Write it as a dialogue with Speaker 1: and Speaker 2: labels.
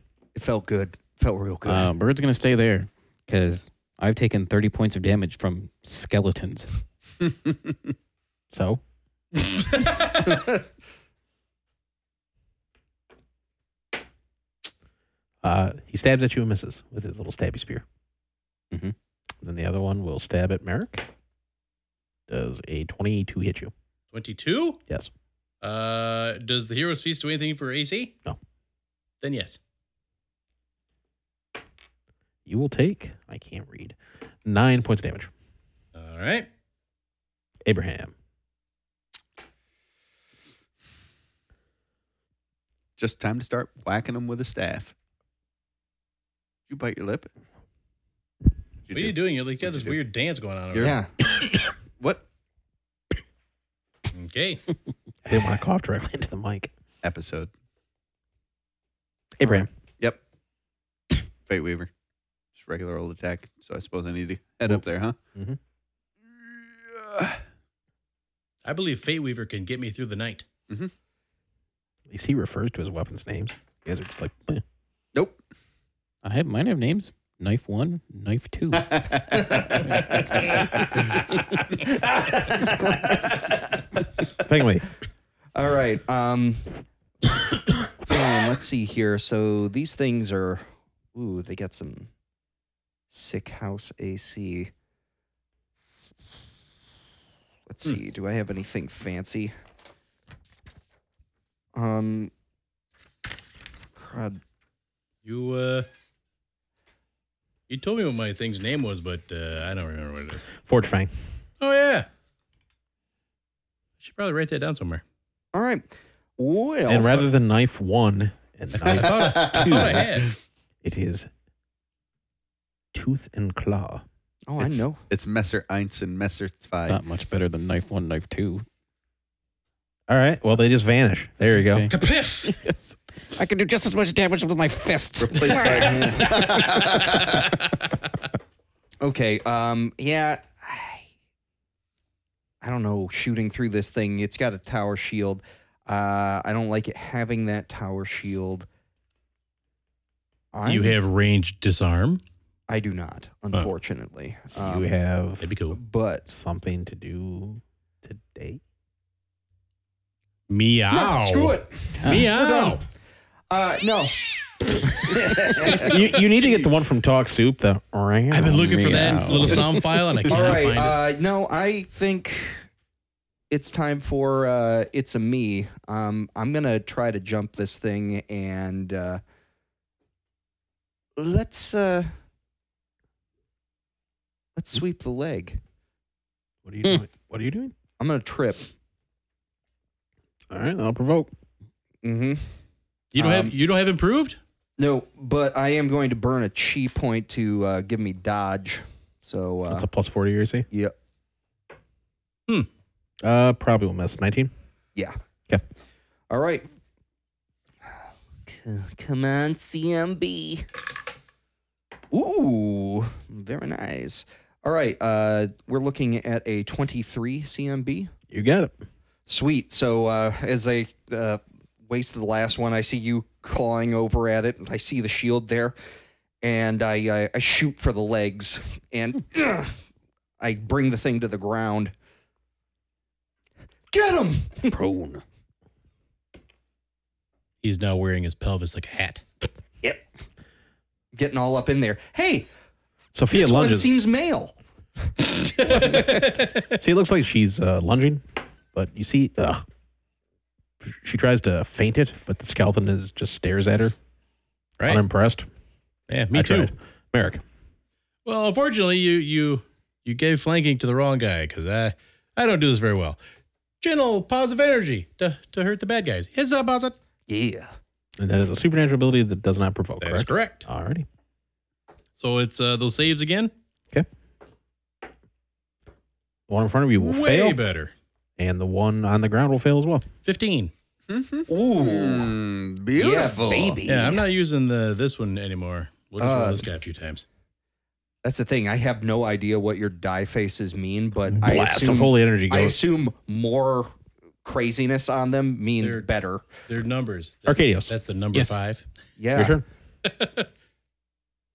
Speaker 1: it felt good. Felt real good.
Speaker 2: Um,
Speaker 3: Uh, Bird's gonna stay there because I've taken 30 points of damage from skeletons.
Speaker 4: So Uh, he stabs at you and misses with his little stabby spear.
Speaker 3: Mhm.
Speaker 4: Then the other one will stab at Merrick. Does a 22 hit you?
Speaker 2: 22?
Speaker 4: Yes.
Speaker 2: Uh, does the Hero's Feast do anything for AC?
Speaker 4: No.
Speaker 2: Then yes.
Speaker 4: You will take, I can't read, nine points of damage.
Speaker 2: All right.
Speaker 4: Abraham.
Speaker 5: Just time to start whacking them with a staff. You bite your lip.
Speaker 2: What are you doing? You like got
Speaker 5: What'd you
Speaker 2: this
Speaker 5: do?
Speaker 2: weird dance going on over
Speaker 1: Yeah.
Speaker 5: What
Speaker 2: there. Okay.
Speaker 4: I didn't want to cough directly into the mic.
Speaker 5: episode?
Speaker 4: Abraham.
Speaker 5: Yep. Fate Weaver. Just regular old attack. So I suppose I need to head up there, huh?
Speaker 4: Mhm.
Speaker 5: Yeah.
Speaker 2: I believe Fate Weaver can get me through the night.
Speaker 4: At least he refers to his weapons names. You guys are just like, "Bleh."
Speaker 5: Nope.
Speaker 3: I have mine have names. Knife one, knife two.
Speaker 4: Finally,
Speaker 1: All right. Um, fine, let's see here. So these things are. Ooh, they got some sick house AC. Let's see. Do I have anything fancy? Um. crud.
Speaker 2: You, uh, you told me what my thing's name was, but uh, I don't remember what it is.
Speaker 4: Forge Fang.
Speaker 2: Oh, yeah. I should probably write that down somewhere.
Speaker 1: All right. Well,
Speaker 4: And rather than knife one and
Speaker 2: I
Speaker 4: knife,
Speaker 2: thought
Speaker 3: Oh,
Speaker 2: I, I thought I had.
Speaker 4: it is tooth and claw.
Speaker 1: oh, I
Speaker 5: It's-
Speaker 1: know.
Speaker 5: It's Messer Eins and Messer Zwei.
Speaker 3: Not much better than knife one, knife two.
Speaker 4: All right. Well, they just vanish. There you go.
Speaker 3: Okay.
Speaker 2: Kapiff!
Speaker 3: Yes. I can do just as much damage with my fists.
Speaker 5: Replaced by
Speaker 1: Okay. Um. Yeah. I, I don't know. Shooting through this thing, it's got a tower shield. Uh, I don't like it having that tower shield.
Speaker 2: You
Speaker 1: I'm-
Speaker 2: have range disarm.
Speaker 1: I do not, unfortunately. Um,
Speaker 4: you have
Speaker 2: That'd be cool.
Speaker 1: But
Speaker 4: something to do today?
Speaker 2: Meow.
Speaker 1: no, screw it.
Speaker 2: Meow.
Speaker 1: Uh, no.
Speaker 4: you, you need to get the one from Talk Soup, the
Speaker 2: I've been looking for that
Speaker 3: Meow.
Speaker 2: little sound file and I can't
Speaker 1: All right.
Speaker 2: find
Speaker 1: Uh, no, I think it's time for uh, it's a me. Um, I'm gonna try to jump this thing and uh, let's uh, let's sweep the leg.
Speaker 4: What are you doing? What are you doing?
Speaker 1: I'm gonna trip.
Speaker 4: All right, I'll provoke.
Speaker 1: Mm-hmm.
Speaker 2: it. You don't
Speaker 1: um,
Speaker 2: have you don't have improved?
Speaker 1: No, but I am going to burn a chi point to uh, give me dodge. So uh,
Speaker 4: That's a plus 40 or AC.
Speaker 1: yep.
Speaker 4: Uh, probably will miss. 19.
Speaker 1: Yeah.
Speaker 4: Okay.
Speaker 1: All right. C- Come on, CMB. Ooh, very nice. All right, uh, we're looking at a 23 CMB.
Speaker 4: You got it.
Speaker 1: Sweet. So uh, as I uh, waste the last one, I see you clawing over at it, and I see the shield there, and I I, I shoot for the legs, and I bring the thing to the ground. Get him!
Speaker 3: Prone.
Speaker 2: He's now wearing his pelvis like a hat.
Speaker 1: Yep. Getting all up in there. Hey,
Speaker 4: Sophia
Speaker 1: this one
Speaker 4: lunges.
Speaker 1: seems male.
Speaker 4: see, it looks like she's uh, lunging, but you see, ugh. She tries to faint it, but the skeleton is just stares at her,
Speaker 2: Right?
Speaker 4: unimpressed.
Speaker 2: yeah, me
Speaker 4: I
Speaker 2: too.
Speaker 4: tried. Merrick,
Speaker 2: Well, unfortunately, you you you gave flanking to the wrong guy because I I don't do this very well. General positive energy to, to hurt the bad guys. Heads up, boss. That
Speaker 1: Yeah.
Speaker 4: and that is a supernatural ability that does not provoke.
Speaker 2: is
Speaker 4: Correct.
Speaker 2: correct.
Speaker 4: Alrighty.
Speaker 2: So it's uh, those saves again.
Speaker 4: The one in front of you will
Speaker 2: Way
Speaker 4: fail,
Speaker 2: better.
Speaker 4: and the one on the ground will fail as well.
Speaker 2: Fifteen.
Speaker 1: Ooh.
Speaker 5: Mm, beautiful.
Speaker 1: Yeah, baby.
Speaker 2: Yeah, I'm not using the this one anymore. We'll just
Speaker 1: Uh,
Speaker 2: roll this guy a few times.
Speaker 1: That's the thing. I have no idea what your die faces mean, but I
Speaker 4: Blast
Speaker 1: assume,
Speaker 4: of holy energy
Speaker 1: I
Speaker 4: goes.
Speaker 1: assume more craziness on them means
Speaker 2: They're-
Speaker 1: better.
Speaker 2: They're numbers. That's,
Speaker 4: Arcadios,
Speaker 2: that's the number
Speaker 3: Yes.
Speaker 2: five.
Speaker 1: Yeah.
Speaker 4: your turn.